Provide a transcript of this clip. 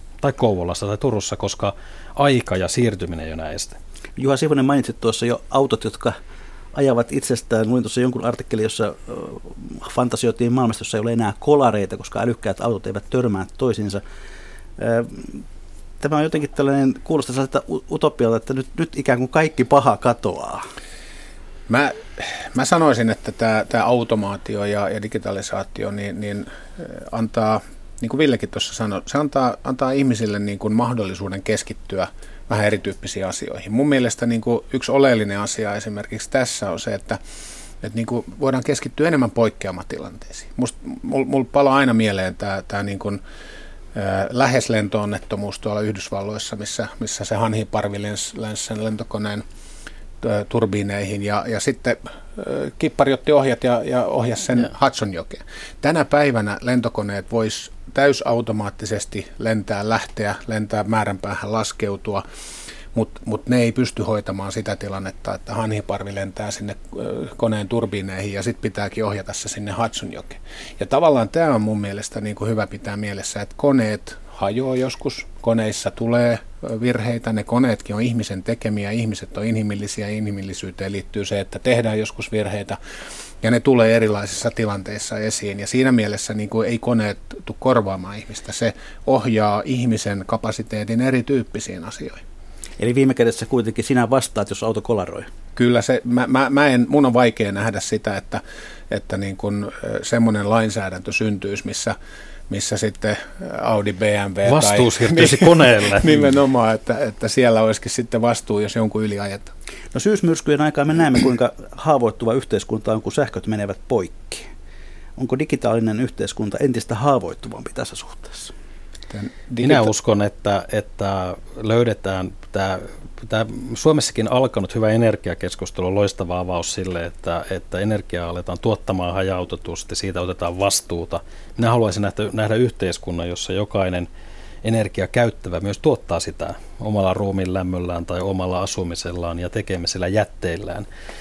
tai Kouvolassa tai Turussa, koska aika ja siirtyminen ei ole este. Juha Sivonen mainitsit tuossa jo autot, jotka ajavat itsestään. Luin tuossa jonkun artikkeli, jossa fantasioitiin maailmasta, jossa ei ole enää kolareita, koska älykkäät autot eivät törmää toisiinsa. Tämä on jotenkin tällainen, kuulostaa sellaiselta utopialta, että nyt, nyt ikään kuin kaikki paha katoaa. Mä, mä sanoisin, että tämä, tämä automaatio ja, ja digitalisaatio niin, niin antaa, niin kuin Villekin tuossa sanoi, se antaa, antaa ihmisille niin kuin mahdollisuuden keskittyä vähän erityyppisiin asioihin. Mun mielestä niin kuin yksi oleellinen asia esimerkiksi tässä on se, että, että niin kuin voidaan keskittyä enemmän poikkeamatilanteisiin. Mulla mul palaa aina mieleen tämä, tämä niin kuin, äh, lähes lentoonnettomuus tuolla Yhdysvalloissa, missä, missä se Hanhiparvi sen lentokoneen – turbiineihin ja, ja sitten kippari otti ohjat ja, ja ohjasi sen. Hudsonjokeen. Tänä päivänä lentokoneet vois täysautomaattisesti lentää, lähteä, lentää määränpäähän, laskeutua, mutta mut ne ei pysty hoitamaan sitä tilannetta, että hanhiparvi lentää sinne koneen turbiineihin ja sitten pitääkin ohjata se sinne Hudsonjokeen. Ja tavallaan tämä on mun mielestä niin kuin hyvä pitää mielessä, että koneet hajoaa joskus, koneissa tulee virheitä, ne koneetkin on ihmisen tekemiä, ihmiset on inhimillisiä, inhimillisyyteen liittyy se, että tehdään joskus virheitä, ja ne tulee erilaisissa tilanteissa esiin, ja siinä mielessä niin kuin ei koneet tule korvaamaan ihmistä, se ohjaa ihmisen kapasiteetin erityyppisiin asioihin. Eli viime kädessä kuitenkin sinä vastaat, jos auto kolaroi. Kyllä se, mä, mä, mä en, mun on vaikea nähdä sitä, että, että niin kun semmoinen lainsäädäntö syntyisi, missä, missä sitten Audi, BMW Vastuu tai, siirtyisi niin, koneelle. Nimenomaan, että, että siellä olisikin sitten vastuu, jos jonkun yli ajetaan. No syysmyrskyjen aikaa me näemme, kuinka haavoittuva yhteiskunta on, kun sähköt menevät poikki. Onko digitaalinen yhteiskunta entistä haavoittuvampi tässä suhteessa? Digita- Minä uskon, että, että löydetään tämä, tämä Suomessakin alkanut hyvä energiakeskustelu on loistava avaus sille, että, että energiaa aletaan tuottamaan hajautetusti, siitä otetaan vastuuta. Minä haluaisin nähdä, nähdä yhteiskunnan, jossa jokainen energiakäyttävä myös tuottaa sitä omalla ruumiin lämmöllään tai omalla asumisellaan ja tekemisellä jätteillään.